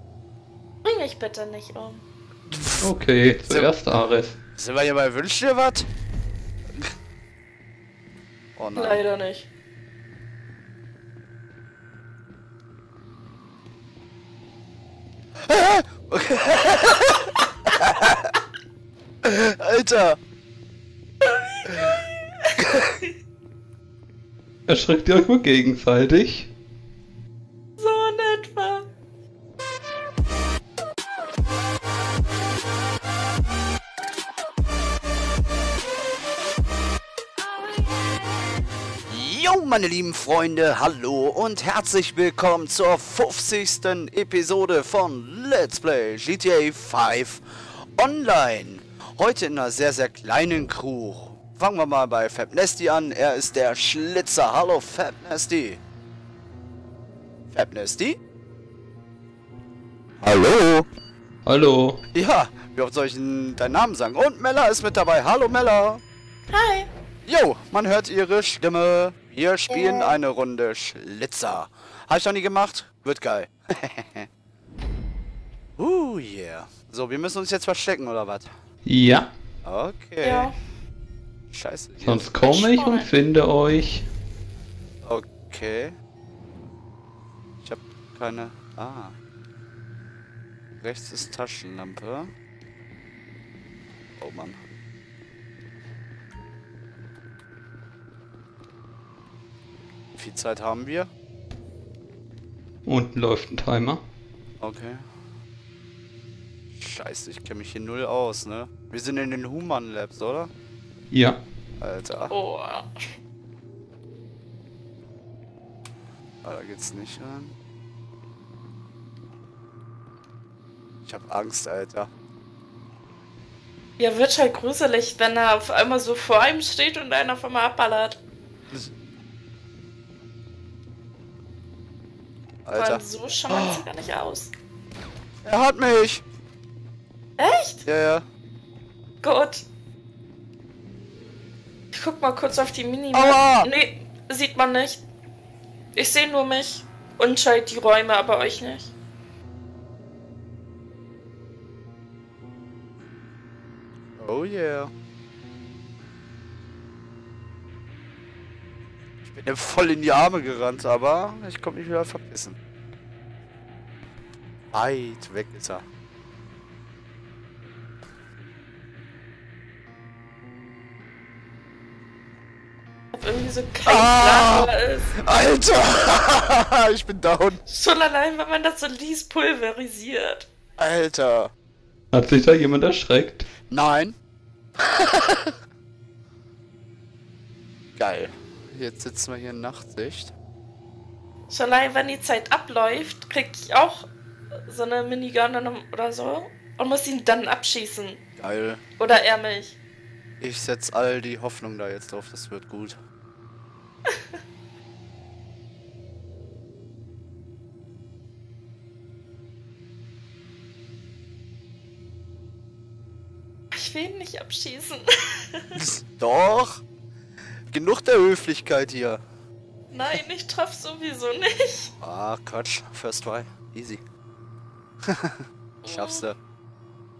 Bring mich bitte nicht um. Okay, zuerst Ares. Sind wir hier bei Wünsch dir was? Oh nein. Leider nicht. Alter! Erschreckt ihr euch mal gegenseitig? Jo, meine lieben Freunde, hallo und herzlich willkommen zur 50. Episode von Let's Play GTA 5 Online. Heute in einer sehr, sehr kleinen Crew. Fangen wir mal bei Fabnesty an. Er ist der Schlitzer. Hallo, Fabnesty. Fabnesty? Hallo? Hallo. Ja, wie oft soll ich denn deinen Namen sagen? Und Mella ist mit dabei. Hallo, Mella. Hi. Jo, man hört ihre Stimme. Wir spielen Äh. eine Runde Schlitzer. Habe ich noch nie gemacht? Wird geil. uh, yeah. So, wir müssen uns jetzt verstecken, oder was? Ja, Okay. Ja. Scheiße. sonst komme ich und finde euch. Okay. Ich habe keine... Ah. Rechts ist Taschenlampe. Oh Mann. Viel Zeit haben wir? Unten läuft ein Timer. Okay. Scheiße, ich kenne mich hier null aus, ne? Wir sind in den Human Labs, oder? Ja. Alter. Oh. Ah, da geht's nicht ran. Ich hab Angst, Alter. Ja, wird halt gruselig, wenn er auf einmal so vor ihm steht und einen auf einmal abballert. Alter. So charmant sieht er nicht aus. Er hat mich! Echt? Ja, ja. Gut. Ich guck mal kurz auf die Minimap. Aua! Nee, sieht man nicht. Ich sehe nur mich und halt die Räume, aber euch nicht. Oh yeah. Bin ihm voll in die Arme gerannt, aber ich konnte mich wieder verpissen. Weit weg ist er. Ich hab irgendwie so kein Ah! Plan, er ist. Alter! ich bin down. Schon allein, wenn man das so liest, pulverisiert. Alter. Hat sich da jemand erschreckt? Nein. Geil. Jetzt sitzen wir hier in Nachtsicht. Schon allein, wenn die Zeit abläuft, krieg ich auch so eine Minigun oder so und muss ihn dann abschießen. Geil. Oder er mich. Ich setz all die Hoffnung da jetzt drauf, das wird gut. Ich will ihn nicht abschießen. Doch. Genug der Höflichkeit hier. Nein, ich treffe sowieso nicht. Ah, Quatsch. First try. Easy. Schaffst du.